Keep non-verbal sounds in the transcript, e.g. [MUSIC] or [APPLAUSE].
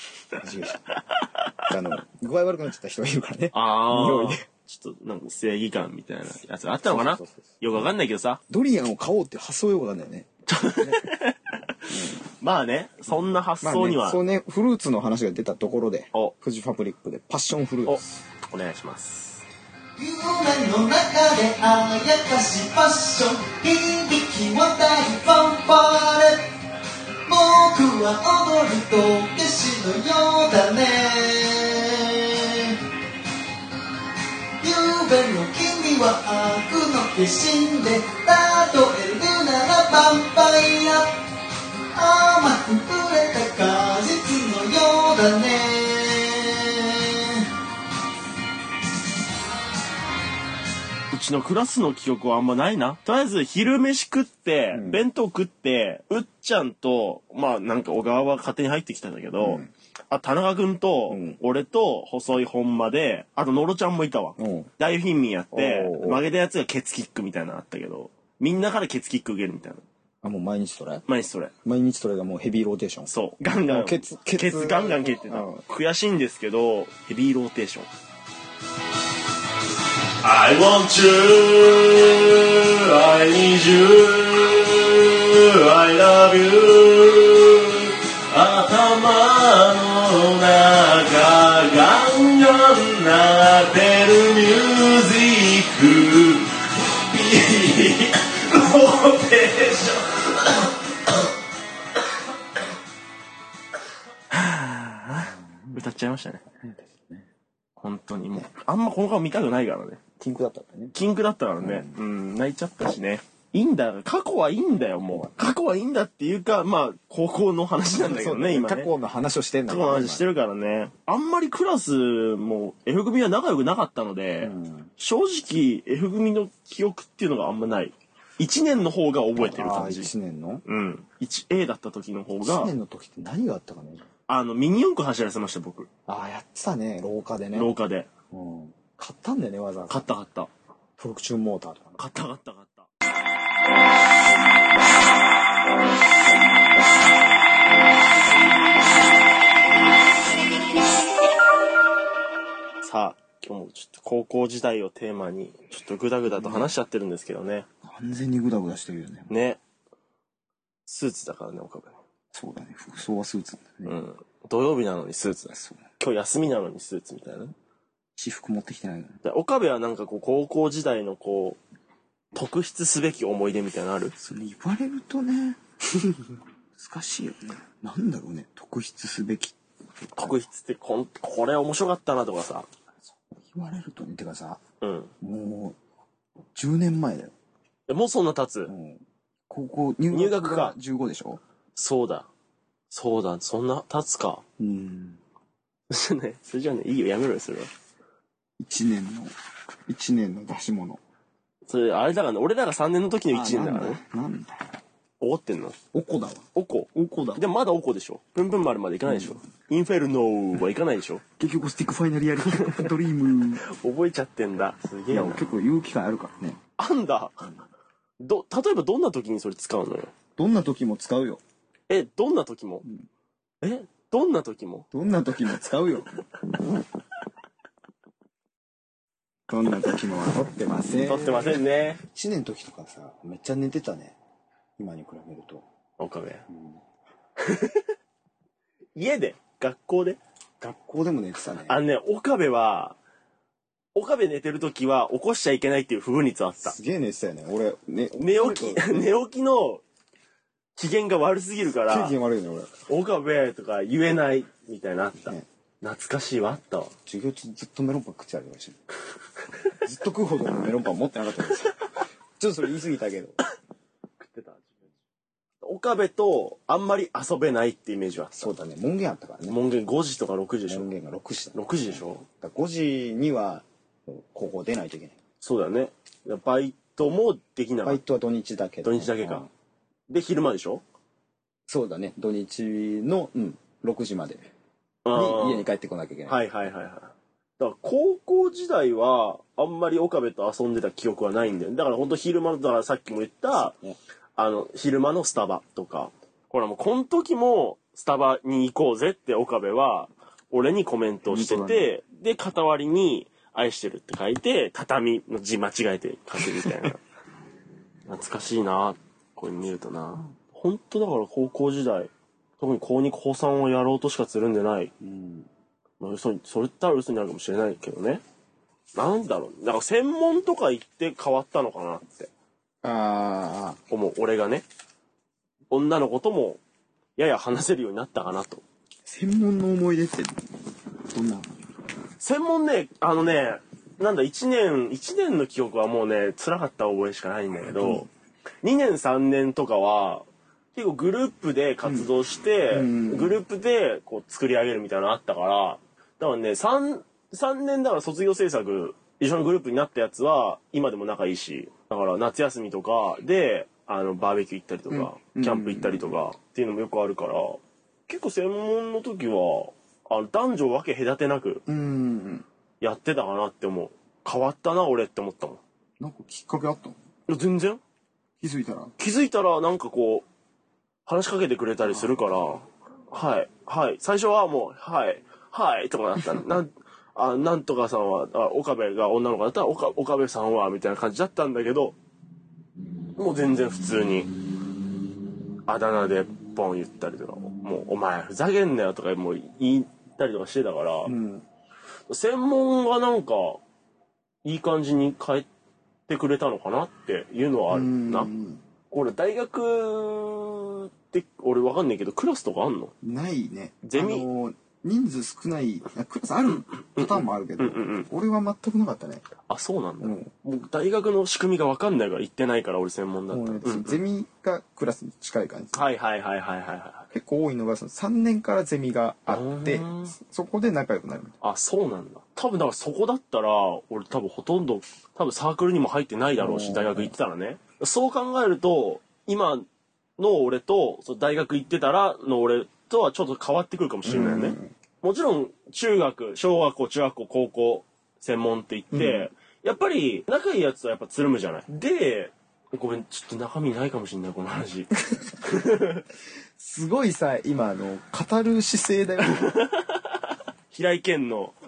マジ切れしたあの具合悪くなっちゃった人がいるからねああ匂いでちょっとなんか正義感みたいなやつあったのかなそうそうそうそよくわかんないけどさドリアンを買おうって発想よくわかんないよねまあねそんな発まあ想にねは、そうねフルーツの話が出たところでおフジファブリックでパッションフルおーツお願いします夢の中であやかしファッション響き渡りパンパレ僕は踊ると弟子のようだね夕べの君は悪の化身で例えるならバンパイア甘く触れた果実のようだねうちのクラスの記憶はあんまないなとりあえず昼飯食って、うん弁当食ってうっちゃんとまあなんか小川は勝手に入ってきたんだけど、うんあ田中君とうん俺と細い本間であと野呂ちゃんもいたわ、うん大貧民やっておうおう曲げたやつがケツキックみたいなのあったけどみんなからケツキック受けるみたいなあもう毎日それ毎日それ毎日それがもうヘビーローテーションそうガンガンケツケケツツガンガン蹴ってたうん悔しいんですけどヘビーローテーション I want you I need you I love you 頭の中ガンガンなってるミュージックビーローテーション歌っちゃいましたね。本当にもう、あんまこの顔見たくないからね。ピンクだったんだねキンクだったからね。うん、泣いちゃったしね。いいんだよ。過去はいいんだよ、もう。過去はいいんだっていうか、まあ、高校の話なんだけどね、今過ね。去の話をしてんだ過か去らの話してるからね。あんまりクラスも F 組は仲良くなかったので、ん正直 F 組の記憶っていうのがあんまない。1年の方が覚えてる今あ感あじ。 1年のうん。1A だった時の方1が、年の時って何があったかねあの、ミニ四駆走らせました、僕。ああやってたね廊下でね廊下で。うん買ったんだよねわざわざ買った買った。フロクチューンモーターとかね買った買った買った。さあ、今日もちょっと高校時代をテーマに、ちょっとグダグダと話しちゃってるんですけどね。完全にグダグダしてるよねね。スーツだからね、岡部ね。そうだね服装はスーツなんだうよね、ん。土曜日なのにスーツだし。そうだね今日休みなのにスーツみたいな。私服持ってきてないので岡部はなんかこう、高校時代のこう、特筆すべき思い出みたいなのあるそれ言われると [LAUGHS] ね難しいよねなんだろうね特筆すべき特筆ってこん、これ面白かったなとかさ。言われるとねてかさうん。もう10年前だよ、えもうそんな経つ、うん、高校入入学学かが15でしょそうだ。そうだ。そんな経つか。うんそれ [LAUGHS] じゃね、それじゃね、いいよ、やめろよ、それは。 1年の1年の出し物それ、あれだからね、俺らが3年の時の1あ年だからね。なんだなんだ怒ってんの。おこだわおこ。おこだわでもまだおこでしょ。ぷんぷん丸まで行かないでしょ。インフェルノは行かないでしょ。結局スティックファイナルやりドリーム覚えちゃってんだ。すげえ [LAUGHS] いやな。結構言う機会あるからねあんだ。ど、例えばどんな時にそれ使うのよ。どんな時も使うよえ、どんな時も、え、どんな時もどんな時も使うよどんな時もは取ってません撮ってませんね。 1年の時とかさめっちゃ寝てたね今に比べると、岡部。うん家で学校で学校でも寝てたねあのね、岡部は、岡部寝てる時は起こしちゃいけないっていう不分率あった。すげえ寝てたよね俺ね寝起き、寝起きの機嫌が悪すぎるか経ら、験悪いね俺岡部とか言えないみたいなのあった。ね懐かしいわ、あったわ。授業中ずっとメロンパン食ってたりとかしてるずっと食うほどのメロンパン持ってなかったんですよちょっとそれ言い過ぎたけど食ってた。岡部とあんまり遊べないってイメージはあった。そうだね門限あったからね門限5時とか6時でし門ょ。限が6時だ6時でしょ。だから5時には高校出ないといけないそうだよね。バイトもできなバかっイトは土日だけた。土日だけうかん。で、昼間でしょそうだね土日の、うん、6時まであーに家に帰ってこなきゃいけない、はいはいはいはい。だから高校時代はあんまり岡部と遊んでた記憶はないんだよね。だから本当昼間だからさっきも言った、ねあの昼間のスタバとか。ほらもうこの時もスタバに行こうぜって岡部は俺にコメントをして本当だて、で傍りに愛してるって書いて畳の字間違えて書くみたい [LAUGHS] な。懐かしいなこれ見るとな。本当だから高校時代特に高2高3をやろうとしかつるんでないうん、まあ、嘘にそれったら嘘になるかもしれないけどねなんだろうだから専門とか行って変わったのかなってああ思う俺がね女の子ともやや話せるようになったかなと専門の思い出ってどんな専門ねあのねなんだ1年1年の記憶はもうね辛かった覚えしかないんだけど、2年3年とかは結構グループで活動して、うんグループでこう作り上げるみたいなのあったからだからね 3, 3年だから卒業制作一緒のグループになったやつは今でも仲いいしだから夏休みとかであのバーベキュー行ったりとか、うんキャンプ行ったりとかっていうのもよくあるから結構専門の時はあの男女分け隔てなくうんやってたかなって思う変わったな俺って思ったもんいなんかきっかけあったのや全然気づいたら気づいたらなんかこう話しかけてくれたりするからはいはい最初はもう「はいはい」とかだっ [LAUGHS] たのなんあなんとかさんはあ岡部が女の子だったら岡岡部さんはみたいな感じだったんだけどもう全然普通にあだ名でポン言ったりとか「もうお前ふざけんなよ」とかもう言ったりとかしてたから、うん専門がなんかいい感じに変えてくれたのかなっていうのはあるなうん俺大学って俺わかんないけどクラスとかあんのないねゼミあの人数少ないあクラスあるパターンもあるけど、うんうんうん俺は全くなかったねあそうなんだ、うん僕大学の仕組みがわかんないから行ってないから俺専門だっもうた、ね、うんゼミがクラスに近い感じはいはいはいはいはいはい結構多いのがその3年からゼミがあってうんそこで仲良くなるみたいあそうなんだ多分だからそこだったら俺多分ほとんど多分サークルにも入ってないだろううしん大学行ってたらねそう考えると今の俺とその大学行ってたらの俺とはちょっと変わってくるかもしれないよね、もちろん中学小学校中学校高校専門って言って、やっぱり仲いいやつはやっぱつるむじゃないでごめんちょっと中身ないかもしれないこの話すごいさ今あの語る姿勢だよ平井堅の